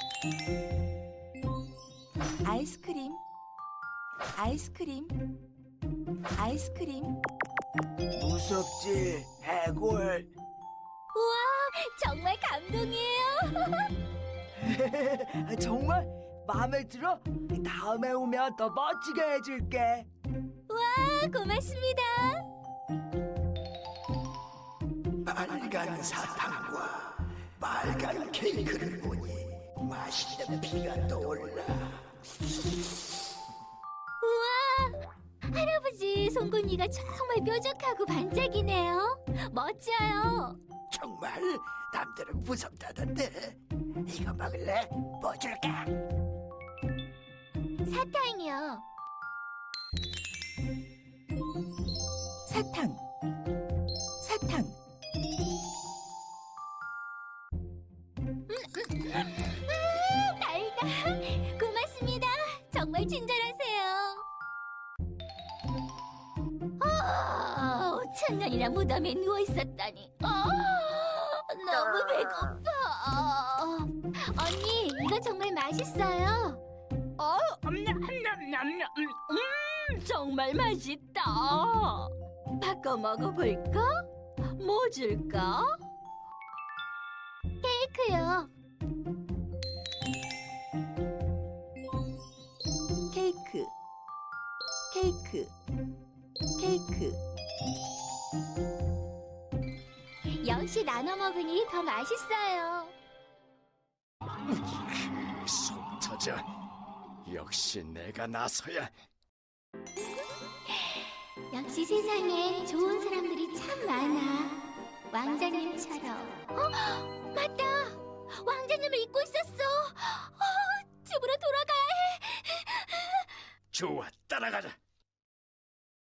아이스크림, 아이스크림, 아이스크림. 무섭지 해골? 우와 정말 감동이에요. 정말 마음에 들어? 다음에 오면 더 멋지게 해줄게. 와, 고맙습니다. 빨간 사탕과 빨간 케이크를 보니 맛있는 피가 떠올라. 우와, 할아버지 송곳니가 정말 뾰족하고 반짝이네요. 멋져요. 정말 남들은 무섭다던데. 이거 먹을래? 뭐 줄까? 사탕이요. 사탕 사탕 정말 친절하세요. 아, 천년이나 무덤에 누워 있었다니. 아, 너무 배고파. 언니, 이거 정말 맛있어요. 어, 냠냠냠냠. 음, 정말 맛있다. 바꿔 먹어볼까? 뭐 줄까? 케이크요. 케이크 케이크 케이크 역시 나눠 먹으니 더 맛있어요. 속 터져. 역시 내가 나서야. 역시 세상에 좋은 사람들이 참 많아. 왕자님처럼. 어, 맞다. 왕자님을 잊고 있었어. 어, 좋아, 따라가자. 해.